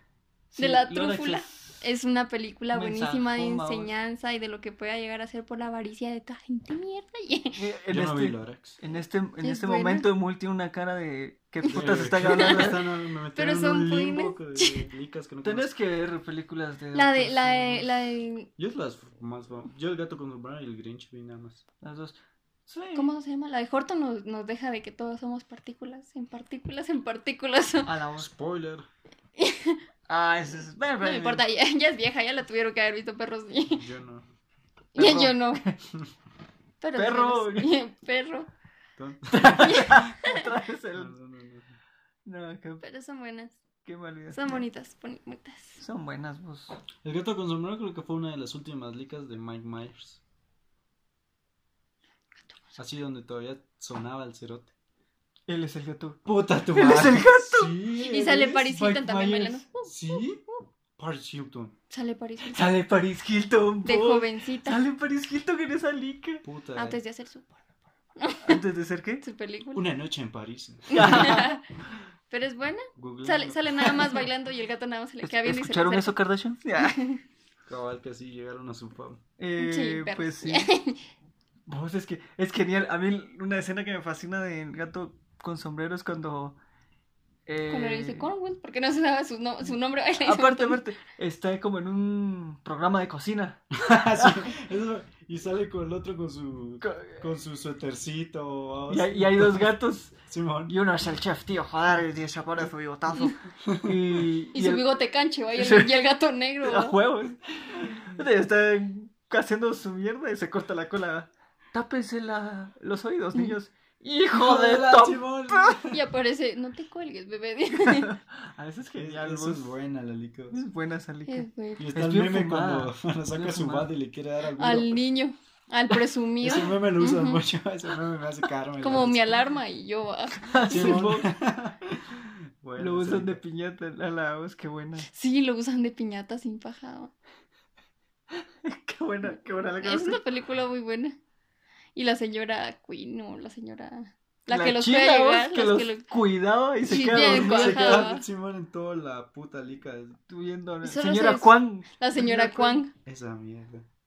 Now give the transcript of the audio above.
Sí, de la Lorax trúfula. es- Es una película buenísima de Mensajoma, vos. enseñanza y de lo que pueda llegar a ser por la avaricia de esta gente mierda. Y- Eh, En yo este, no vi Lorax. en este, en Es este buena. momento, Emul tiene una cara de. ¿Qué putas Eh, están creo que hablando? están- me metieron Pero en son un limbo buenas. de- de licas que no Tenés que ver películas de. La de, Doctor la de, Seuss. la de, conozco. Yo las más fam- Yo el gato con sombrero y el Grinch vi nada más. Las dos. Sí. ¿cómo se llama? La de Horton nos, nos deja de que todos somos partículas, en partículas, en partículas. No A la voz. Spoiler. Ah, ese es. No me importa, ya, ya es vieja, ya la tuvieron que haber visto perros. Y, Yo no. y Perro. yo no. Pero es Perro. menos- perro. Ton- No, no, no, no. No, qué, Pero son buenas, qué mal idea. son bonitas, bonitas. Son buenas, vos. El gato con sombrero creo que fue una de las últimas licas de Mike Myers. Así donde todavía sonaba el cerote. Él es el gato. Puta tu Él es el Sí, Y sale eres Paris Hilton Mike también Myers. bailando. Uh, Sí. Paris Hilton. Sale Paris Hilton. Sale Paris Hilton. De vos. jovencita. Sale Paris Hilton en esa lica. Puta. Antes de hacer su, Antes de ser qué? su película. Una noche en París. Pero es buena. Google. Sale, sale nada más bailando y el gato nada más se le queda bien y se le ¿Escucharon acerca. eso, Kardashian? Cabal que así llegaron a su fama. Eh, Sí, perro. pues sí. Vos, es que es genial. A mí una escena que me fascina del gato con sombrero es cuando. eh, Cuando le dice Cornwall, porque no se daba su, no- su nombre. Ahí le dice Aparte, Cornwall. aparte, está como en un programa de cocina. Ah, Sí, eso- y sale con el otro con su Co- con su suétercito. vamos. Y hay, y hay dos gatos. Simón. Y uno es el chef, tío, joder, y se pone su bigotazo. Y, Y, y su el- bigote canche, va, y Sí. Ah, el, y el gato negro. A va. huevos. Este, Está haciendo su mierda y se corta la cola. Tápense la- los oídos, Mm. niños. ¡Hijo de Hola, top! Simón. Y aparece, no te cuelgues, bebé. A veces Ah, es genial, Eso es vos. buena la lica. Es buena esa lica. Es bueno. Y está Es el bien meme fumada, cuando, cuando saca bien su fumada. bat y le quiere dar al Al burro. niño, al presumido. Ese meme lo usan Ujú. mucho, ese meme me hace caro. Como mi alarma y yo. ah, va. Simón. Bueno, Ah, Lo usan de Erika. piñata a la voz, qué buena. Sí, lo usan de piñata sin paja. va. Qué buena, qué buena la Es canción. una película muy buena. Y la señora Queen o la señora... La, que los chila, fue a vos, llevar, que las los que lo- cuidaba y se Sí, queda dormida, bien, cuajada. Se se queda queda el Simón en toda la puta lica. viendo a la- Y solo Señora se- Juan. La señora Kwang. Esa mierda.